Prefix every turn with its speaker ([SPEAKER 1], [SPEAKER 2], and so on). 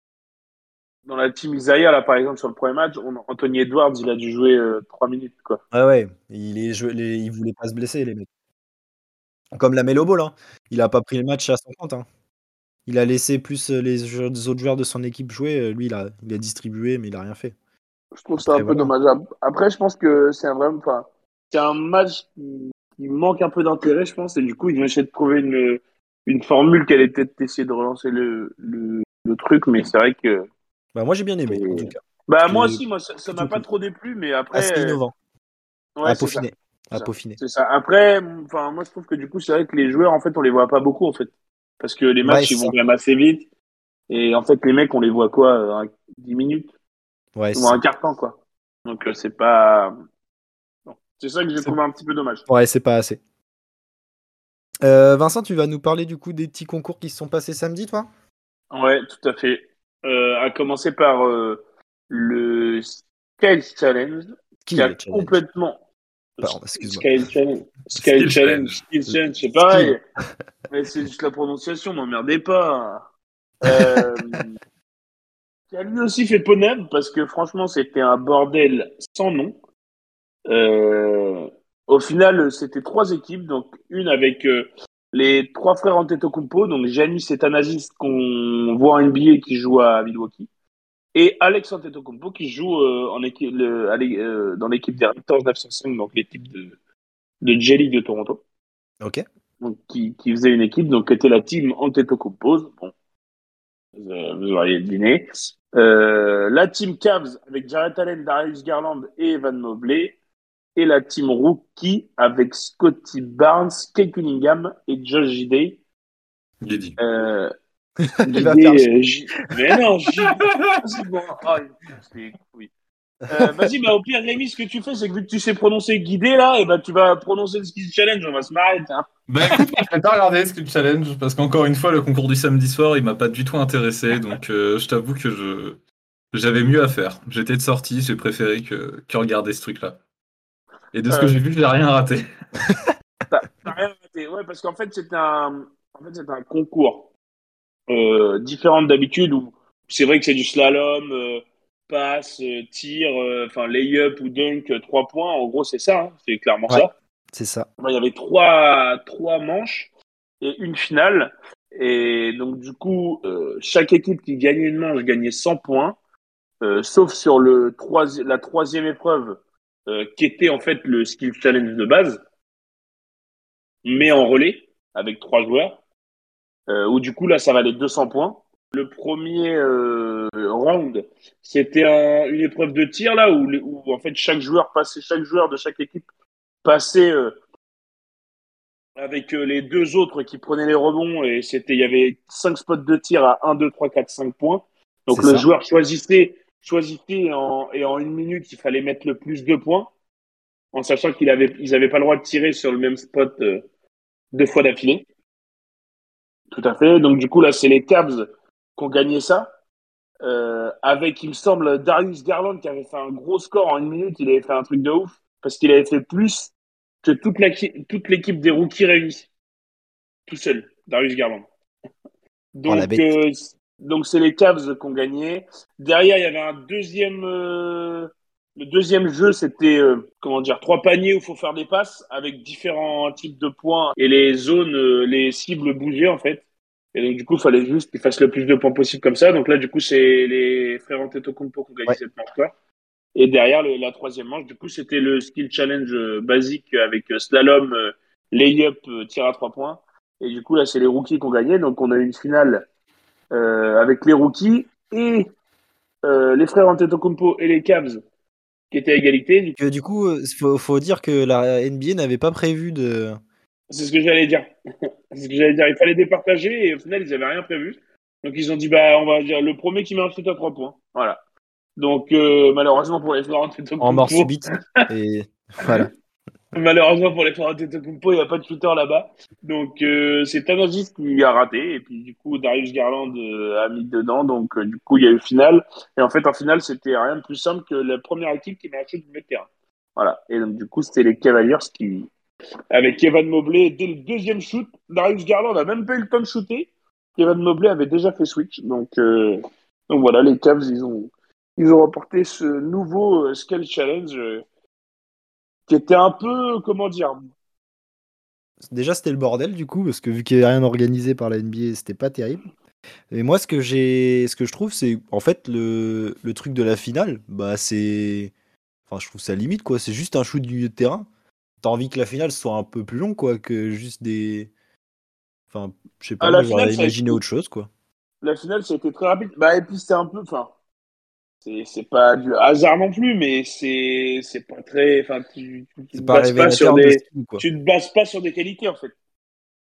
[SPEAKER 1] dans la team Isaiah, là, par exemple, sur le premier match, on- Anthony Edwards, il a dû jouer euh, 3 minutes, quoi.
[SPEAKER 2] Ah ouais, il, est, joué- les, il voulait pas se blesser, les mecs. Comme la Melo Ball, hein. il a pas pris le match à son compte. hein. Il a laissé plus euh, les, autres joueurs de son équipe jouer. Euh, Lui, il a, il a distribué, mais il a rien fait.
[SPEAKER 1] Je trouve ça un peu
[SPEAKER 2] voilà.
[SPEAKER 1] dommageable. Après, je pense que c'est un vrai, enfin, c'est un match qui, qui manque un peu d'intérêt, je pense, et du coup, ils vont essayer de trouver une, une formule qui allait peut-être essayer de relancer le, le, le truc, mais c'est vrai que,
[SPEAKER 2] Bah, moi, j'ai bien aimé, en tout cas.
[SPEAKER 1] bah, moi aussi, moi, ça, m'a pas trop déplu, mais après,
[SPEAKER 2] Assez innovant,
[SPEAKER 1] ouais,
[SPEAKER 2] à
[SPEAKER 1] c'est ça.
[SPEAKER 2] peaufiner. À
[SPEAKER 1] ça.
[SPEAKER 2] peaufiner.
[SPEAKER 1] C'est ça. Après, enfin, moi, je trouve que du coup, c'est vrai que les joueurs, en fait, on les voit pas beaucoup, en fait. Parce que les matchs, ils vont quand même assez vite. Et en fait, les mecs, on les voit quoi, euh, 10 minutes?
[SPEAKER 2] Ouais,
[SPEAKER 1] ou un quart temps, quoi. Donc, euh, c'est pas. C'est ça que j'ai trouvé un petit peu dommage.
[SPEAKER 2] ouais, c'est pas assez. Euh, Vincent, tu vas nous parler du coup des petits concours qui se sont passés samedi, toi?
[SPEAKER 1] Ouais, tout à fait. Euh, à commencer par euh, le Scale Challenge,
[SPEAKER 2] Qui
[SPEAKER 1] qui a
[SPEAKER 2] challenge?
[SPEAKER 1] complètement.
[SPEAKER 2] Pardon.
[SPEAKER 1] Scale Challenge. Scale Challenge. Skill Challenge, c'est pareil. Mais c'est juste la prononciation, m'emmerdez pas. Euh, qui a lui aussi fait neuve parce que franchement, c'était un bordel sans nom. Euh, au final, c'était trois équipes, donc une avec euh, les trois frères Antetokounmpo, donc Janis et Thanasis qu'on voit en NBA et qui joue à Milwaukee, et Alex Antetokounmpo qui joue euh, en équipe, le- à l'é- dans l'équipe des Raptors 905, donc l'équipe de, de J-League de Toronto
[SPEAKER 2] Ok.
[SPEAKER 1] donc, qui, qui faisait une équipe, donc qui était la team Antetokounmpo. Bon, vous, auriez deviné. La team Cavs avec Jarrett Allen, Darius Garland et Evan Mobley. Et la team Rookie avec Scotty Barnes, Kate Cunningham et Josh Gidey. Euh, Gidey, euh, Mais non, Gidey. bon. Ah, couilles. Euh, Vas-y, bah, au pire, Rémi, ce que tu fais, c'est que vu que tu sais prononcer guidé là, et bah, tu vas prononcer le skill challenge, on va se marrer. hein.
[SPEAKER 3] Bah écoute, je vais pas regarder Skill Challenge parce qu'encore une fois, le concours du samedi soir, il m'a pas du tout intéressé. Donc euh, je t'avoue que je j'avais mieux à faire. J'étais de sortie, j'ai préféré que, que regarder ce truc-là. Et de ce que
[SPEAKER 1] Euh.
[SPEAKER 3] j'ai vu, j'ai rien raté.
[SPEAKER 1] T'as rien raté. Ouais, parce qu'en fait, c'était un, en fait, c'était un concours euh, différent d'habitude où c'est vrai que c'est du slalom, euh, passe, euh, tir, euh, enfin lay-up ou dunk, euh, trois points. En gros, c'est ça. hein. c'est clairement
[SPEAKER 2] Ouais.
[SPEAKER 1] ça.
[SPEAKER 2] C'est ça.
[SPEAKER 1] Il y avait trois, trois manches et une finale. Et donc, du coup, euh, chaque équipe qui gagnait une manche gagnait 100 points, euh, sauf sur le troisi- la troisième épreuve, euh, qui était en fait le skill challenge de base, mais en relais, avec trois joueurs, euh, où du coup, là, ça valait 200 points. Le premier euh, round, c'était un- une épreuve de tir, là, où, en fait chaque joueur passait, chaque joueur de chaque équipe passait euh, avec les deux autres qui prenaient les rebonds et c'était il y avait cinq spots de tir à 1 2 3 4 5 points. Donc le
[SPEAKER 2] ça.
[SPEAKER 1] joueur choisissait choisissait en, et en une minute, il fallait mettre le plus de points en sachant qu'ils avaient ils avaient pas le droit de tirer sur le même spot euh, deux fois d'affilée. Tout à fait. Donc du coup là, c'est les Cavs qui ont gagné ça. Euh, avec, il me semble, Darius Garland qui avait fait un gros score en une minute. Il avait fait un truc de ouf parce qu'il avait fait plus que toute la- toute l'équipe des rookies réunis. Tout seul, Darius Garland. Donc,
[SPEAKER 2] Oh, la bête.
[SPEAKER 1] euh, donc c'est les Cavs qui ont gagné. Derrière, il y avait un deuxième. euh, le deuxième jeu, c'était euh, comment dire trois paniers où il faut faire des passes avec différents types de points et les zones, euh, les cibles bougeaient en fait. Et donc du coup, il fallait juste qu'ils fassent le plus de points possible comme ça. Donc là, du coup, c'est les frères Antetokounmpo qui ont gagné
[SPEAKER 2] Ouais.
[SPEAKER 1] cette manche-là. Et derrière, le- la troisième manche, du coup, c'était le skill challenge euh, basique avec euh, slalom, euh, layup, tir à trois points. Et du coup, là, c'est les rookies qui ont gagné. Donc, on a eu une finale avec les rookies et euh, les frères Antetokounmpo et les Cavs qui étaient à égalité. Du coup,
[SPEAKER 2] Que, du coup, il faut, faut dire que la NBA n'avait pas prévu de.
[SPEAKER 1] C'est ce que j'allais dire. c'est ce que j'allais dire. Il fallait départager et au final, ils n'avaient rien prévu. Donc, ils ont dit, bah, on va dire le premier qui met un shoot à trois points. Voilà. Donc, euh, malheureusement pour les frères Antetokounmpo.
[SPEAKER 2] En mort subite. Et voilà.
[SPEAKER 1] Malheureusement pour les frères Antetokounmpo, il n'y a pas de shooter là-bas. Donc euh, c'est Tanagis qui a raté et puis du coup Darius Garland euh, a mis dedans. Donc euh, du coup il y a eu finale et en fait en finale c'était rien de plus simple que la première équipe qui shoot du de terrain. Voilà et donc du coup c'était les Cavaliers qui avec Kevin Mobley dès le deuxième shoot, Darius Garland a même pas eu le temps de shooter. Kevin Mobley avait déjà fait switch donc euh, donc voilà les Cavs ils ont ils ont remporté ce nouveau Scale Challenge qui était un peu comment dire
[SPEAKER 2] Déjà, c'était le bordel, du coup, parce que vu qu'il n'y avait rien organisé par la NBA, c'était pas terrible. Et moi, ce que j'ai, ce que je trouve, c'est en fait le, le truc de la finale, bah c'est, enfin, je trouve ça limite quoi. C'est juste un shoot du milieu de terrain. T'as envie que la finale soit un peu plus longue quoi, que juste des, enfin, je sais pas,
[SPEAKER 1] Ah,
[SPEAKER 2] moi, j'aurais imaginé autre chose quoi.
[SPEAKER 1] la finale, ça a été très rapide. Bah, et puis, c'était un peu, enfin, c'est, pas du hasard non plus, mais c'est, pas très, enfin, tu, tu, te bases pas sur
[SPEAKER 2] de
[SPEAKER 1] des, tu te bases pas sur des qualités, en fait.